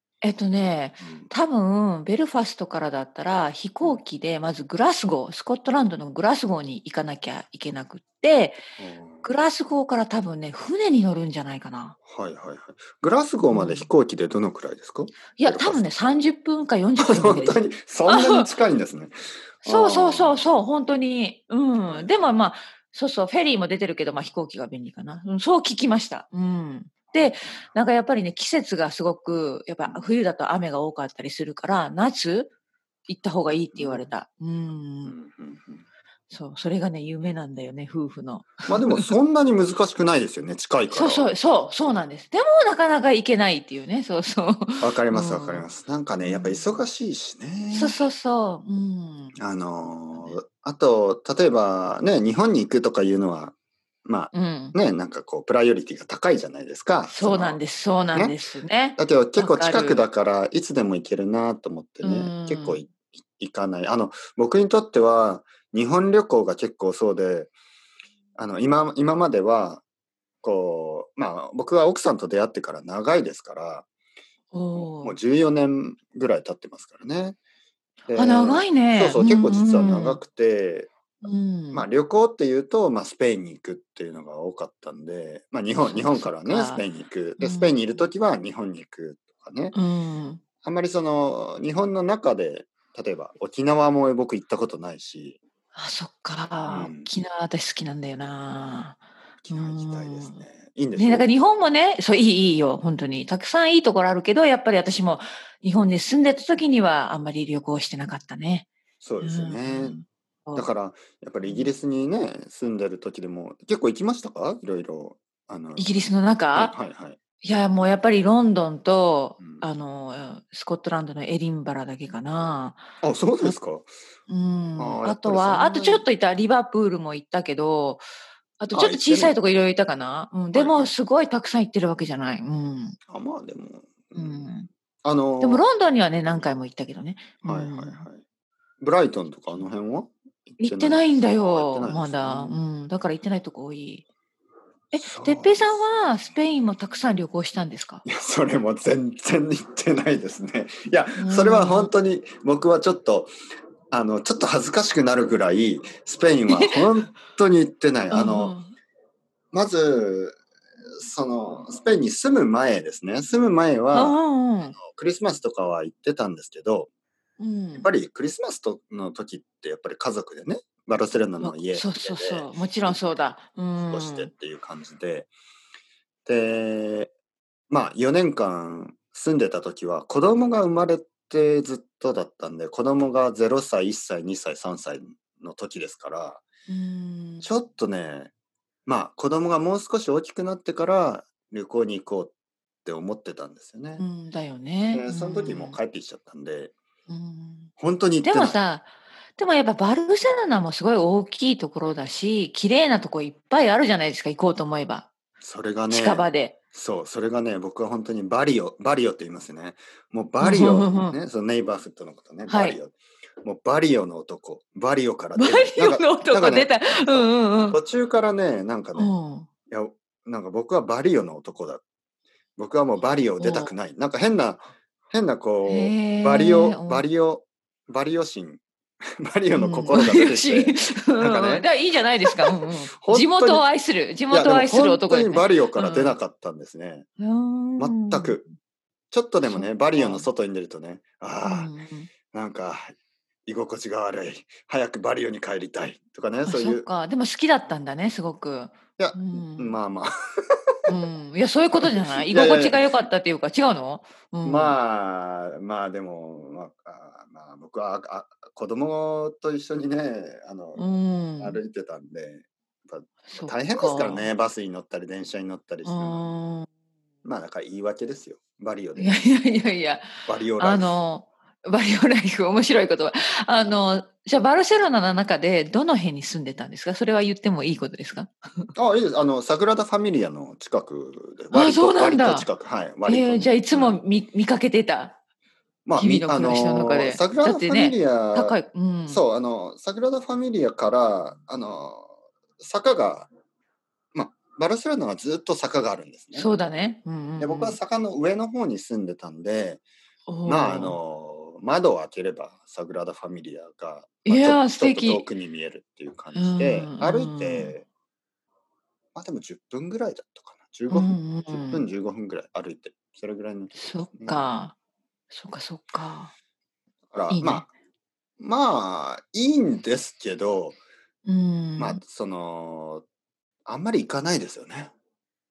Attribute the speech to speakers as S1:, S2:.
S1: えっとね、
S2: うん
S1: 多分ベルファストからだったら飛行機でまずグラスゴー、スコットランドのグラスゴーに行かなきゃいけなくって、グラスゴーから多分ね、船に乗るんじゃないかな。
S2: はいはいはい。グラスゴーまで飛行機でどのくらいですか、
S1: いや、
S2: ベルファスト
S1: 多分ね、30分か40分だけ
S2: 本
S1: で
S2: 当
S1: す。
S2: に、そんなに近いんですね。
S1: そうそうそう
S2: う。
S1: そう、本当に。うん。でもまあ、そうそう、フェリーも出てるけど、まあ飛行機が便利かな。うん、そう聞きました。うん。で、なんかやっぱりね、季節がすごく、やっぱ冬だと雨が多かったりするから、夏行った方がいいって言われた。 うん。
S2: うんうんうん
S1: そう、それがね、夢なんだよね、夫婦の。
S2: まあでも、そんなに難しくないですよね。近いから
S1: そう
S2: は。
S1: そう、そう、そうなんです。でもなかなか行けないっていうね、そうそう。
S2: わかります
S1: うん
S2: わかります。なんかね、やっぱ忙しいしね。
S1: そうそうそう。うん。
S2: あのーあと、例えばね、日本に行くとかいうのは、ま
S1: うん
S2: あ。ね、なんかこう、プライオリティが高いじゃないですか。
S1: そうなん
S2: す。
S1: です、そうなんですね。
S2: だけど結構
S1: わかる
S2: 近くだから、いつでも行けるなと思って
S1: う
S2: ね
S1: ん、
S2: 結構い行かない。あの、僕にとっては、日本旅行が結構そうで、あの、今、今までは、こう、まあ、僕は奥さんと出会ってから長いですから、
S1: お
S2: も
S1: ー
S2: う14年ぐらい経ってますからね。で
S1: あ、長いね。
S2: そうそう、
S1: ん
S2: 結構実は長くて、
S1: うん
S2: まあ、旅行っていうと、まあ、スペインに行くっていうのが多かったんで、まあ、日本
S1: そっか
S2: 日本から
S1: そ
S2: ね
S1: っか
S2: スペインに行
S1: う
S2: くで
S1: ん
S2: スペインにいる時は日本に行くとかね、
S1: うん
S2: あんまりその日本の中で例えば沖縄も僕行ったことないし
S1: あ、そっか。
S2: うん
S1: 沖縄私好きなんだよな。
S2: 沖縄行きたいですね。いいんです
S1: ね、だから日本もね、そう、いい、いいよ、本当に。たくさんいいところあるけど、やっぱり私も日本に住んでた時にはあんまり旅行してなかったね。
S2: そうですよ
S1: う
S2: ね。
S1: んそう
S2: だからやっぱりイギリスにね住んでる時でも結構行きましたかいろいろ。あの
S1: イギリスの
S2: は
S1: 中、
S2: いはいはい。
S1: いや、もうやっぱりロンドンと
S2: うん、
S1: あの、スコットランドのエディンバラだけかな。
S2: あそうですか。
S1: うん。
S2: あーやっぱり
S1: あと
S2: そんな
S1: は、あとちょっといた、リバプールも行ったけど、あとちょっと小さいとこいろいろいたかな。うん。で
S2: はいは
S1: も、
S2: い
S1: すごいたくさん行ってるわけじゃない。うん。
S2: あまあでも。う
S1: うんん。
S2: あの
S1: でも、ロンドンにはね、何回も行ったけどね。うん
S2: はいはいはい。ブライトンとかあの辺は
S1: 行ってないんだよ、
S2: 行ってない
S1: ま
S2: んですね
S1: だ。うん。だから行ってないとこ多い。え、
S2: そう
S1: てっぺいさんはスペインもたくさん旅行したんですか
S2: いや、 それも全然行ってないですね。いや
S1: う、ん
S2: それは本当に僕はちょっと、あの、ちょっと恥ずかしくなるぐらい、スペイ ンは本当に行ってない。あの、、まず、その、スペインに住む前ですね。住む前
S1: うん
S2: は、
S1: うんうん
S2: クリスマスとかは行ってたんですけど、
S1: うん。や
S2: やっぱりクリスマスとの時って、やっぱり家族でね、バルセロナの家で
S1: そうそうそう。もちろんそうだ。う
S2: 過
S1: ん
S2: ご。してっていう感じで、でまあ4年間住んでた時は子供が生まれてずっとだったんで子供が0歳1歳2歳3歳の時ですから
S1: うん
S2: ちょっとねまあ子供がもう少し大きくなってから旅行に行こうって思ってたんですよね
S1: う。んだよね。
S2: でその時もう
S1: うん
S2: 帰ってきちゃったんで
S1: うん
S2: 本当に行っ
S1: で
S2: てな
S1: も
S2: い。
S1: さ、でもやっぱバルセロナもすごい大きいところだし、綺麗なとこいっぱいあるじゃないですか、行こうと思えば。
S2: それがね
S1: 近場で。
S2: そう、それがね、僕は本当にバリオ、バリオって言いますね。もうバリ オ、ね、そのネイバーフットのことね、
S1: は
S2: バ
S1: い
S2: リオ。もうバリオの男、バリオから
S1: マ
S2: 出る
S1: リオの音
S2: なん
S1: が
S2: か
S1: 出
S2: ね
S1: た。うんうんうん
S2: 途中からね、なんかね、い
S1: うん。
S2: や、なんか僕はバリオの男だ。僕はもうバリオを出たくない。なんか変な、変なこ
S1: へ
S2: う、
S1: ー
S2: バリ
S1: う
S2: オ、
S1: ん
S2: バリオ、バリオ心、バリオの心が出てきて。
S1: うん
S2: なんかね
S1: うんだらいいじゃないですか。うんうん
S2: 当に
S1: 地元を愛する、地
S2: いや、
S1: 元
S2: で
S1: を
S2: も
S1: 愛する
S2: 本
S1: 男
S2: 当
S1: です
S2: に
S1: ね。
S2: バリオから出なかったんですね。
S1: 全
S2: 全く。。ちょっとでも
S1: そ
S2: ね、
S1: っか
S2: バリオの外に出るとね、ああ、
S1: うんうん
S2: なんか居心地が悪い早くバリオに帰りたいとかね
S1: あ
S2: そう
S1: そ
S2: いう
S1: っか。でも好きだったんだね、すごく。
S2: いや
S1: うん
S2: まあまあ、
S1: うんいや、そういうことじゃない居
S2: いやいやいや
S1: 心地が良かったっていうか、違うのあ。
S2: まあまあでも、まああ、まあ僕はあ子供と一緒にねあの、
S1: うん。
S2: 歩いてたんで
S1: そっ
S2: 大変ですからね。バスに乗ったり電車に乗ったりし
S1: う
S2: て
S1: ん。
S2: まあだから言い訳ですよバリオ
S1: い
S2: で
S1: やいやいやいや。
S2: バリオラ
S1: あ
S2: イフ
S1: の、バリオライフ、面白い言葉。あの、じゃあバルセロナの中でどの辺に住んでたんですかそれは言ってもいいことですか
S2: あいいですあのサグラダ・ファミリアの近くで
S1: あそうなんだ
S2: 割と近くはい割と
S1: えー、じゃあいつも見見かけてた。
S2: ま
S1: 日々の暮らしの中で
S2: あサグラダ・
S1: だ
S2: フ
S1: って
S2: ァ
S1: ね
S2: ミリア、
S1: 高い。うん。
S2: そう、あの、サグラダ・ファミリアから、あの、坂が、まあ、バルセロナはずっと坂があるんですね。
S1: そうだね。うんうんうん
S2: で僕は坂の上の方に住んでたんで、
S1: おー
S2: まああの窓を開ければサグラダ・ファミリアが、
S1: いやー
S2: まあ、
S1: 素
S2: ちょっと
S1: 敵
S2: ちょっと遠くに見えるっていう感じで
S1: うん
S2: 歩いてまあでも10分ぐらいだったかな15
S1: う
S2: 分、
S1: んうん
S2: 10分15分ぐらい歩いてそれぐらいのとこ
S1: そっか。そっかそっか。
S2: だから
S1: いいね
S2: まあまあいいんですけど、
S1: うん。
S2: まあそのあんまり行かないですよね。